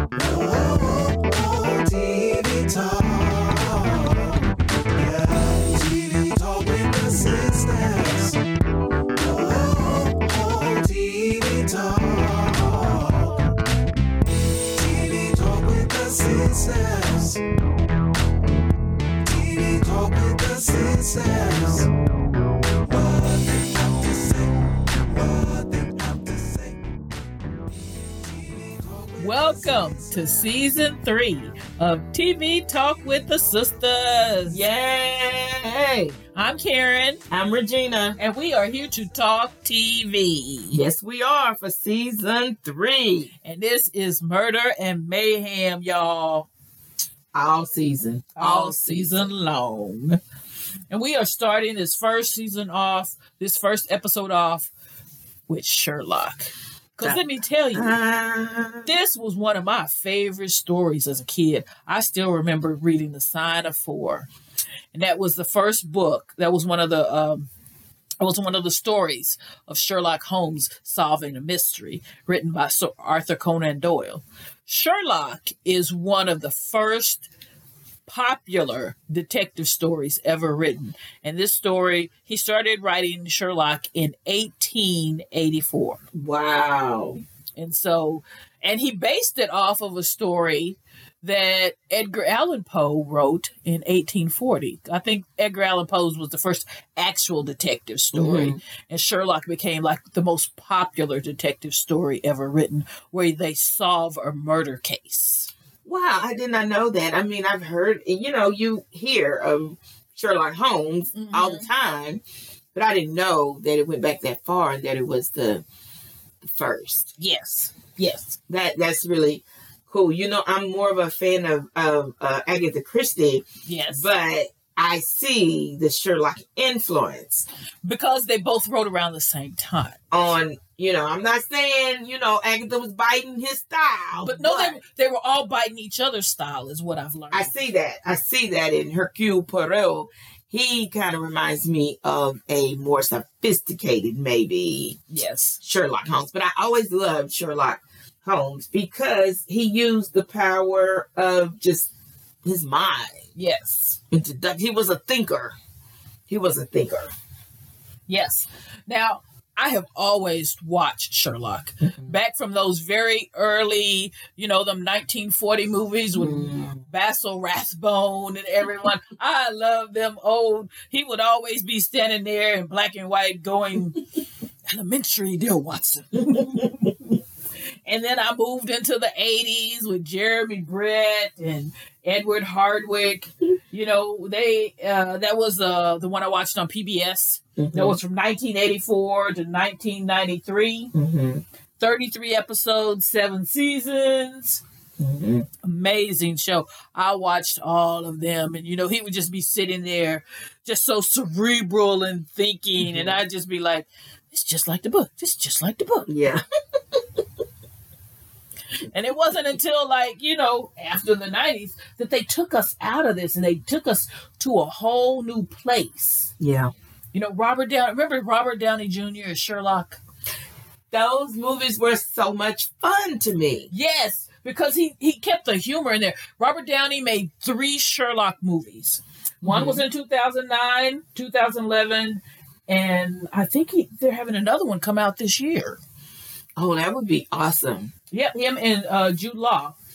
Oh, oh, TV talk. Yeah, TV talk with the sisters. Oh, oh, TV talk. TV talk with the sisters. TV talk with the sisters. What they have to say. What they have to say. TV talk with the Welcome to season three of TV Talk with the Sisters. Yay! I'm Karen, I'm Regina. and we are here to talk TV. Yes, we are for season three, And this is Murder and Mayhem, y'all, all season, all season long. And we are starting this first season off, this first episode off with Sherlock. Because let me tell you, Ah, this was one of my favorite stories as a kid. I still remember reading The Sign of Four, and that was the first book. That was one of the um, it was one of the stories of Sherlock Holmes solving a mystery, written by Sir Arthur Conan Doyle. Sherlock is one of the first popular detective stories ever written, and this story he started writing Sherlock in 1884. wow. And so, and he based it off of a story that Edgar Allan Poe wrote in 1840. I think Edgar Allan Poe's was the first actual detective story. And Sherlock became like the most popular detective story ever written, where they solve a murder case. Wow, I did not know that. I mean, I've heard, you know, you hear of Sherlock Holmes all Mm-hmm. the time, but I didn't know that it went back that far and that it was the, the first. Yes. Yes. That that's really cool. You know, I'm more of a fan of of uh, Agatha Christie, Yes. But but I see the Sherlock influence because they both wrote around the same time. on. You know, I'm not saying you know Agatha was biting his style, But no, they, they were all biting each other's style, is what I've learned. I see that. I see that in Hercule Poirot. He kind of reminds me of a more sophisticated, maybe Yes. Sherlock Holmes. But I always loved Sherlock Holmes because he used the power of just his mind. Yes. And to duck- He was a thinker. He was a thinker. Yes. Now, I have always watched Sherlock. Back from those very early, you know, them 1940 movies with Basil Rathbone and everyone. I love them old. He would always be standing there in black and white going, elementary, dear Watson. and then I moved into the 80s with Jeremy Brett and Edward Hardwick. You know, they, uh, that was uh, the one I watched on PBS. Mm-hmm. That was from 1984 to 1993. Mhm. 33 episodes, seven seasons. Mhm. Amazing show. I watched all of them, and you know, he would just be sitting there, just so cerebral and thinking, and I'd just be like, it's just like the book. It's just like the book. Yeah. And it wasn't until, like, you know, after the 90s that they took us out of this and they took us to a whole new place. Yeah. You know, Robert Downey, remember Robert Downey Jr. as Sherlock? Those movies were so much fun to me. Yes, because he he kept the humor in there. Robert Downey made three Sherlock movies. One was in 2009, 2011, and I think he, they're having another one come out this year. Oh, that would be awesome. Yep, him and uh, Jude Law.